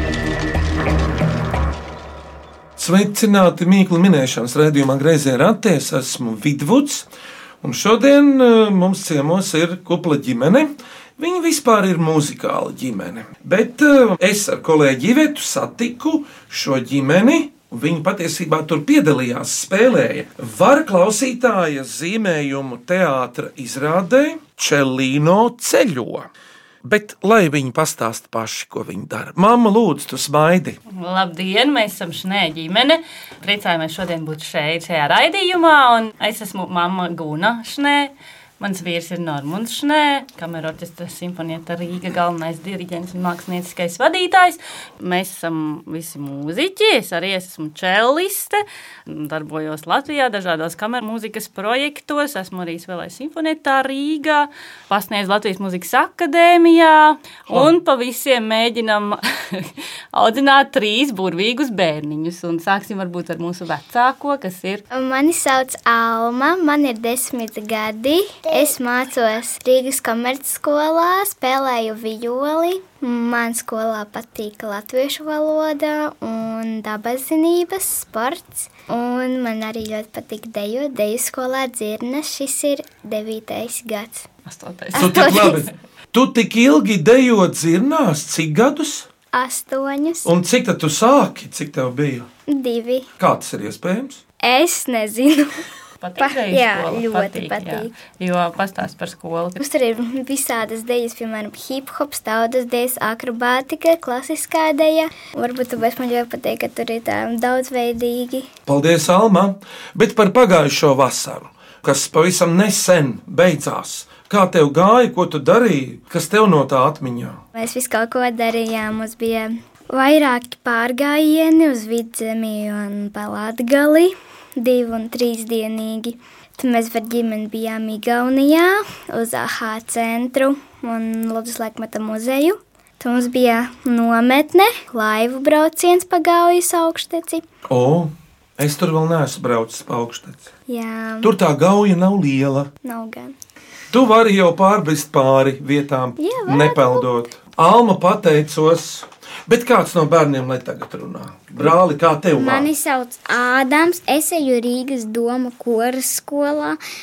Sveicināti Mīklu minēšanas raidījumā Greizē Ratē. Es esmu Vidvuds, un šodien eh, mums ciemos ir kupla ģimene. Viņa vispār ir muzikāla ģimene. Bet eh, es ar kolēģi Ivetu satiku šo ģimeni. un Viņa patiesībā tur piedalījās, spēlēja varu klausītāja zīmējumu teātra izrādē Čelīno ceļo. Bet lai viņi pastāsta paši, ko viņi dara. Māma, lūdzu, tu smaidi! Labdien, mēs esam Šnēja ģimene. Priecājamies šodien būt šeit, šajā raidījumā. Un es esmu mamma Guna Šnē. Mans vīrs ir Normons Šnē, kamera orķestra simfonieta Rīga, galvenais diriģents un mākslinieckais vadītājs. Mēs esam visi mūziķi, es arī esmu čelliste, darbojos Latvijā dažādos kameru mūzikas projektos, esmu arī spēlējis simfonietā Rīgā, pasniedzu Latvijas mūzikas akadēmijā un pa visiem mēģinam audzināt trīs burvīgus bērniņus. Un sāksim varbūt ar mūsu vecāko, kas ir. Mani sauc Alma, man ir desmit gadi. Es mācos Rīgas komercskolā, spēlēju violi. Man skolā patīk latviešu valoda un dabas zinības, sports. Un man arī ļoti patīk deju. Deju skolā dzirna, šis ir devītais gads. Astotais. Tu tik labi. Tu tik ilgi dejo dzirdinās, cik gadus? Astoņus, Un cik tad tu sāki? Cik tev bija? divi. Kā tas ir iespējams? Es nezinu. Pa- Patīk, jā, ļoti patīk. Jā. Jo pastāst par skolu. ka Mums tur ir visādas idejas, piemēram, hip hop, tautas idejas, akrobātika, klasiskā ideja. Varbūt tāpēc man ļoti patīk, ka tur ir tā daudzveidīgi. Paldies, Alma! Bet par pagājušo vasaru, kas pavisam nesen beidzās. Kā tev gāja, ko tu darīji, kas tev no tā atmiņā? Mēs visu kaut ko darījām. Mums bija vairāki pārgājieni uz vidzemi un palātgali, divi un trīs dienīgi. Tad mēs ar ģimeni bijām Igaunijā uz AH centru un Latvijas laikmeta muzeju. Tur mums bija nometne, laivu brauciens pa Gaujas augšteci. O, es tur vēl neesmu braucis pa augšteci. Jā, Tur tā gauja nav liela. nav gan. Tu vari jau pārbrist pāri vietām, Jā, varu. nepeldot. Alma pateicos, bet kāds no bērniem lai tagad runā? Brāli, kā tev? vārds? Mani sauc Ādams, es eju Rīgas doma koras skolā.